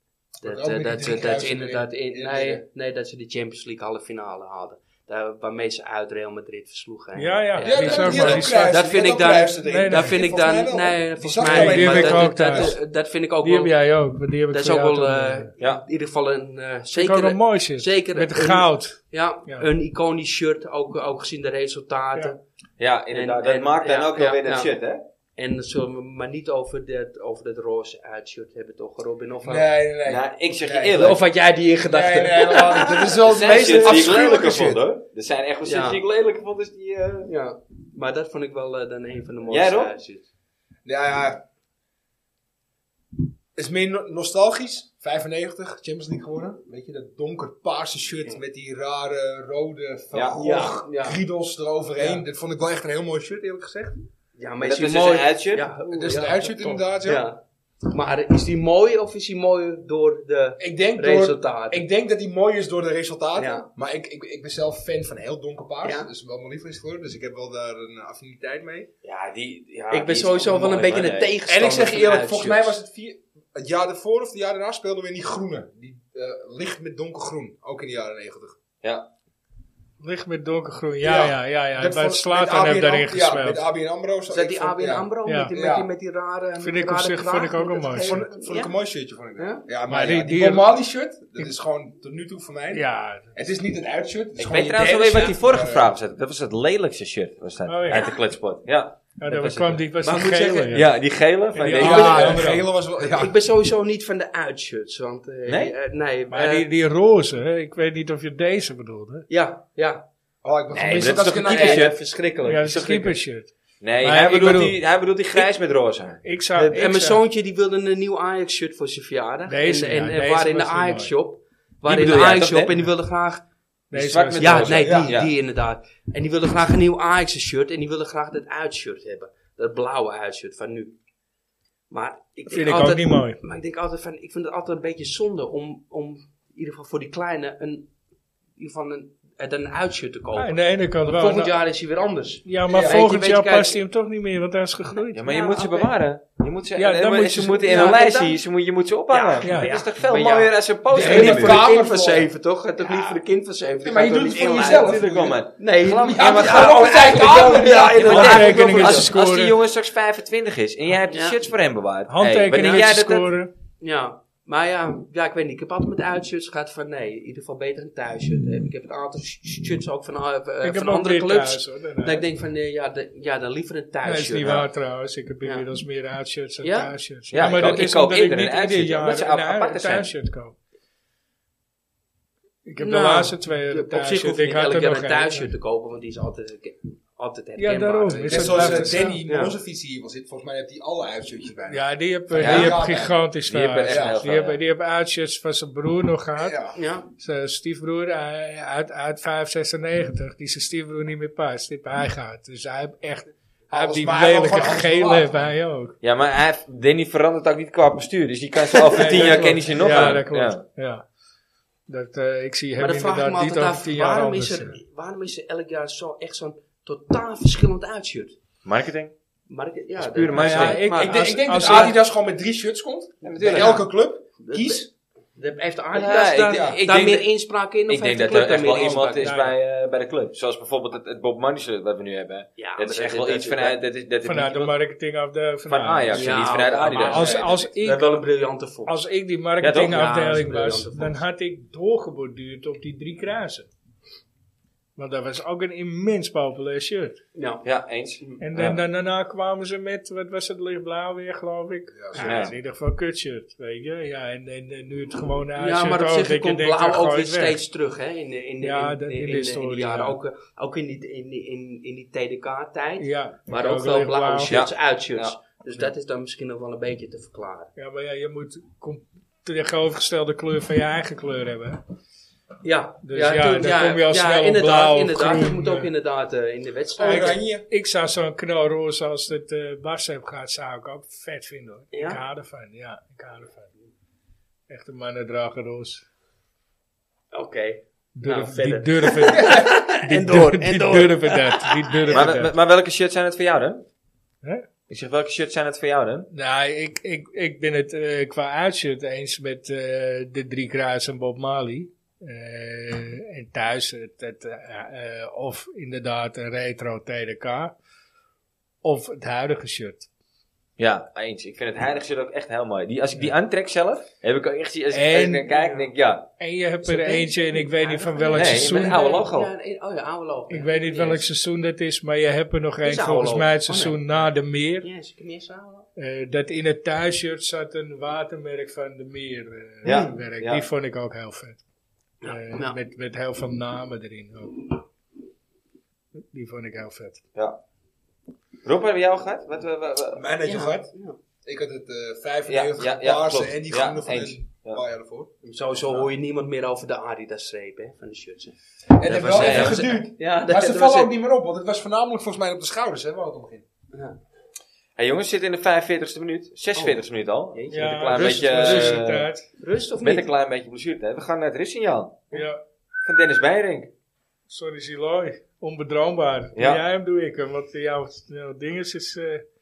Dat, ook eh, met die dat, drie ze, dat ze kruisen inderdaad erin. in, In het nee, midden. nee, dat ze de Champions League halve finale haalden. Daar, waarmee ze uit Real Madrid versloegen. En- Ja, ja. en- Ja, en- die bizar, had maar ook die kruisen, dat die vind had ik ook dan- kruisen erin. nee, dat vind ik Volgens mij dan, wel. nee, Die volgens zag mij ik niet, alleen maar maar. Die heb ik dat, ook dat, thuis. dat, dat vind ik ook Die heb wel, jij ook. maar Die heb ik dat is voor ook jou wel, toen, eh, eh, Ja, in ieder geval een, eh vind ik ook zeker, wel mooi zit. zeker Met een- goud. ja, Ja. een iconisch shirt, ook, ook gezien de resultaten. ja inderdaad. En- dat en- maakt dan ja, ook wel ja, weer dat ja. shit, hè? En dan zullen we maar niet over dat, over dat roze uitshirt hebben, toch, Robin? Of, eh, Nee, nee, nee. Nou, ik zeg je Nee. eerlijk. of had jij die in gedachten? Nee, nee, helemaal niet. Dit is wel er het zijn meest shit die ik afschuwelijke lelijker shit. vond, hoor. Er zijn echt wel shit Ja. die ik lelijker vond, dus die... eh, Ja, maar dat vond ik wel eh, dan een van de Jij, mooiste Rob? uitziet. Ja, ja. Is meer no- nostalgisch. 95, Champions League geworden. Weet je, dat donkerpaarse shirt met die rare rode van Ja. Gogh Ja, ja. kriedels eroverheen. Dat vond ik wel echt een heel mooi shirt, eerlijk gezegd. Ja, Maar maar dat is is die dus een mooi? uitshirt. Ja, Dat is ja, het uitshirt klopt. inderdaad, ja. Ja. Maar is die mooi of is die mooi door de Ik, denk door, resultaten? ik denk dat die mooi is door de resultaten. Ja. Maar ik, ik, ik ben zelf fan van heel donkerpaars. Ja. Dat is wel mijn lievelingskleur. Dus ik heb wel daar een affiniteit mee. Ja, die... Ja, ik die ben is sowieso wel mooi, een beetje man, een hè. tegenstander. En ik zeg je van eerlijk, volgens mij was uitshirts. het vier, het jaar ervoor of het jaar daarna speelden we in die groene. Die eh, licht met donkergroen, ook in de jaren negentig. Licht met donkergroen. Ja, ja, Ja. ja. ja. Bij het volgens- met Slatan ABN heb daarin Am- ja, gespeeld. met ABN AMRO. zo- Is dat ik die vond- ABN ja. AMRO Ja. met, die, met, Ja. die, met die rare... met Vind die ik op rare zich- kraag, vind ik ook met een dat mooi gele- Vond, vond ik Ja. een mooi shirtje, vond ik dat. Ja? Ja, maar, Maar ja, die- die, die- Bomali shirt, dat is gewoon tot nu toe voor mij. Ja. Het is niet het uitshirt. het is Ik gewoon weet je trouwens wel derde weer wat die shirt, vorige maar, vraag was. Dat was het lelijkste shirt, was dat. Oh, ja. Uit de kletspot. Ja. Ja, Dat dat was kwam het, die, was Maar die ik moet gele. zeggen, ja. Ja, die gele van Ja. deze. Ah, Ja, de ABN AMRO. gele was wel... Ja. Ik ben sowieso niet van de uitshirts, want... eh, Nee? eh, nee, Maar eh, die, die roze, hè, ik weet niet of je deze bedoelde. Ja, ja. Oh, ik ben Nee, gemist maar dat dat is ik toch naar een typisch de... shirt. verschrikkelijk. Ja, een skippershirt. Nee, Maar hij ik bedoelt, bedoel- die, hij bedoelt die grijs met roze. Ik zou... ik Eh, en mijn zou- zoontje die wilde een nieuw Ajax-shirt voor zijn verjaardag. Deze, en en, ja, en deze waren in de was wel Ajax-shop. Waren in de bedoel jij, dat Ajax-shop net? en die wilde graag... Deze zwart was- met Ja, roze. nee, die, Ja. die inderdaad. En die wilde graag een nieuw Ajax-shirt. En die wilde graag dat uitshirt hebben. Dat blauwe uitshirt van nu. Maar ik Vind denk ik ook altijd, niet mooi. Maar ik denk altijd van... Ik vind het altijd een beetje zonde om... om in ieder geval voor die kleine... Een, in ieder geval een, het een uitshirt te kopen. Ja, aan de ene kant wel. Volgend Nou, jaar is hij weer anders. Ja, maar Ja, weet volgend je- jaar weet je, past kijk- hij hem toch niet meer, want hij is gegroeid. Ja, maar je Ja, moet ze oké. bewaren. Je moet ze, Ja, en- dan maar moet ze je ze- moeten in ja, een dan- lijstje, ze moet, je moet ze ophangen. Ja, Dat is ja. toch veel Maar ja. mooier als een Die poster. ene Ja, voor voor een kamer kind van voor. 7, toch? Het toch niet voor een kind van 7. Ja, maar je doet het voor jezelf. natuurlijk wel, man. Nee, Geloof me. ja, maar Ja, ga maar op zijn zijn kamer. kamer. Ja, maar inderdaad. eigenlijk Handtekeningen wel- te als, als die scoren. jongen straks 25 is en jij hebt de Ja. shirts voor hem bewaard. Handtekeningen hey, wanneer jij te dat- dat- scoren. Ja, maar ja, ja, ik weet niet. Ik heb altijd met uitshirts gehad van nee, in ieder geval beter een thuisshirt. hebben. Ik heb een aantal sh- shirts ook van, eh, eh, ik heb van ook andere weer clubs. thuis, hoor. Dat ik denk van nee, ja, de- ja, dan liever een Dat is thuisshirt. niet Ja. waar trouwens. Ik heb Ja. inmiddels meer uitshirts dan Ja? thuisshirts. Ja, ik ook- ik koop eerder een ieder uitshirt, jaar omdat ze een ap- uit- aparte zijn. thuisshirt koop. Ik heb Nou, de laatste twee jaar een Op zich thuisshirt. hoef Ik ik had elk er jaar nog een een. thuisshirt te kopen, want die is altijd, eh, altijd herkenbaar. Ja, daarom. weet je. Is Net dat zoals eh, blijft Danny hetzelfde? Ja. Mozefits hier was zit, volgens mij heeft hij alle uitshirtjes bij. Ja, die heb, Ja, die heb ja, gigantisch die hebben veel echt uitshirts. heel Die veel, hebben- Die hebben uitshirts van zijn broer nog gehad. Ja. Ja, Zijn stiefbroer eh, uit, uit 596, die zijn stiefbroer niet meer past. Die heb hij gehad. Dus hij heeft echt. Hij heeft Alles die maar, hij heeft lelijke gewoon alles gele verlaten. heeft hij ook. Ja, maar hij, heeft- Danny verandert ook niet qua postuur. Dus die kan ze over 10 jaar kennen ze nog Ja, aan. dat klopt. Ja. Ja. Dat, eh, ik zie maar hem dan vraag ik me inderdaad niet altijd over af, tien jaar waarom anders. is, er, waarom is er elk jaar zo, echt zo'n totaal verschillend uitshirt? Marketing? Maar ik, ja, is pure dat- Maar ja, marketing. ik, Maar Ik, denk- als- ik denk als dat hij- Adidas gewoon met drie shirts komt. Bij natuurlijk. elke club. dat- Kies. dat Heeft de Ja, Adidas ik- daar, ik- ik daar denk meer dat- inspraak in? Of Ik denk dat heeft de er club daar echt wel meer iemand inspraak in? is bij, eh, bij de club. Zoals bijvoorbeeld het, het Bob Marley shirt dat we nu hebben. Ja, maar dat is echt wel iets dat- vanuit... Dat is, dat is vanuit de niet- marketingafdeling van, van Ajax. Ja, en niet vanuit maar Adidas. Als, Nee, als, We hebben ik, wel een briljante vondst. als ik die Ja, dat is een marketingafdeling was, briljante dan vondst. had ik doorgeborduurd op die drie kruisen. Want dat was ook een immens populair shirt. ja. Ja, eens. Ja. En dan, dan- daarna kwamen ze met, wat was het, lichtblauw weer, geloof ik. Ja, Ja, zoiets. in ieder geval kutshirt, weet je. Ja, en, en, en nu het gewone ja, uitshirt maar op ook, dat zich je komt denkt, blauw dan gooi ook weer het weg. steeds terug, hè? In, in, in, Ja, in, dat- in de in, in- in die historie, jaren. ja. Ook, eh, ook in die, in, die- in, in die TDK-tijd. Ja, maar ja, ook veel blauwe lichtblauw. shirts, uitshirts. Dus Ja. dat is dan misschien nog wel een beetje te verklaren. Ja, maar ja, je moet com- tegenovergestelde kleur van je eigen kleur hebben. Ja, Dus ja, dan kom je al snel op inderdaad, blauw of inderdaad. groen, dat moet ook eh. inderdaad eh, in de wedstrijd. Oranje. Ik zou zo'n knalroze als het eh Barca heb gehad, zou ik ook vet vinden hoor. Ja? Ik hou ervan, ja, ik hou ervan. Echte mannen dragen roze. Oké. Durf, Nou, die verder. durven. die En door, durven- en die door. durven dat. Die durven Maar, dat. maar- maar welke shirts zijn het voor jou dan? Hè? Ik zeg, welke shirts zijn het voor jou dan? Nou, ik, ik, ik ben het eh, qua uitshirt eens met eh, de drie kruis en Bob Marley. Eh, en thuis, het, het, eh, eh, of inderdaad een retro TDK. Of het huidige shirt. Ja, eens. Ik vind het heilig shirt ook echt heel mooi. Die, als ik die aantrek zelf, heb ik ook echt... Als ik En- even naar kijk, denk ik, ja. En je hebt Is dat er een- eentje en ik weet niet van Nee, welk met een seizoen. oude logo. Ja, een- oh ja, oude logo. Ik weet niet welk Yes. seizoen dat is, maar je hebt er nog Is één oude volgens logo. mij het Oh, nee. seizoen na de meer. Yes, ik heb meer samen. Eh, dat in het thuisshirt zat een watermerk van de meer eh, Ja, werk. ja. Die vond ik ook heel vet. Ja, Eh, ja. Met, met heel veel namen erin ook. Die vond ik heel vet. Rob, hebben we jou gehad? Wat, wat, wat- wat- Mijn had je Ja, gehad. ja. Ik had het eh Ja, 95 ja, ja, paarse klopt. en die Ja, groene van eens. een Ja. paar jaar ervoor. Sowieso hoor je niemand meer over de Adidas-streep hè, van de shirts. hè. En het heeft was- wel ja, even dat was- geduurd. Ja, Maar ze dat was vallen ook het. niet meer op, want het was voornamelijk volgens mij op de schouders, hè, waar het om ging. Hey, jongens, zit in de 45ste minuut. 46ste minuut al. Jeetje. met een klein rust- beetje, eh, rust in tijd. Rust of Met niet? een klein beetje blessure. We gaan naar het rustsignaal. Ja, Van Dennis Beiring. sorry Ziloy. Onbedroombaar. Doe Ja. Jij hem doe ik hem, want jouw, jouw ding is... is eh,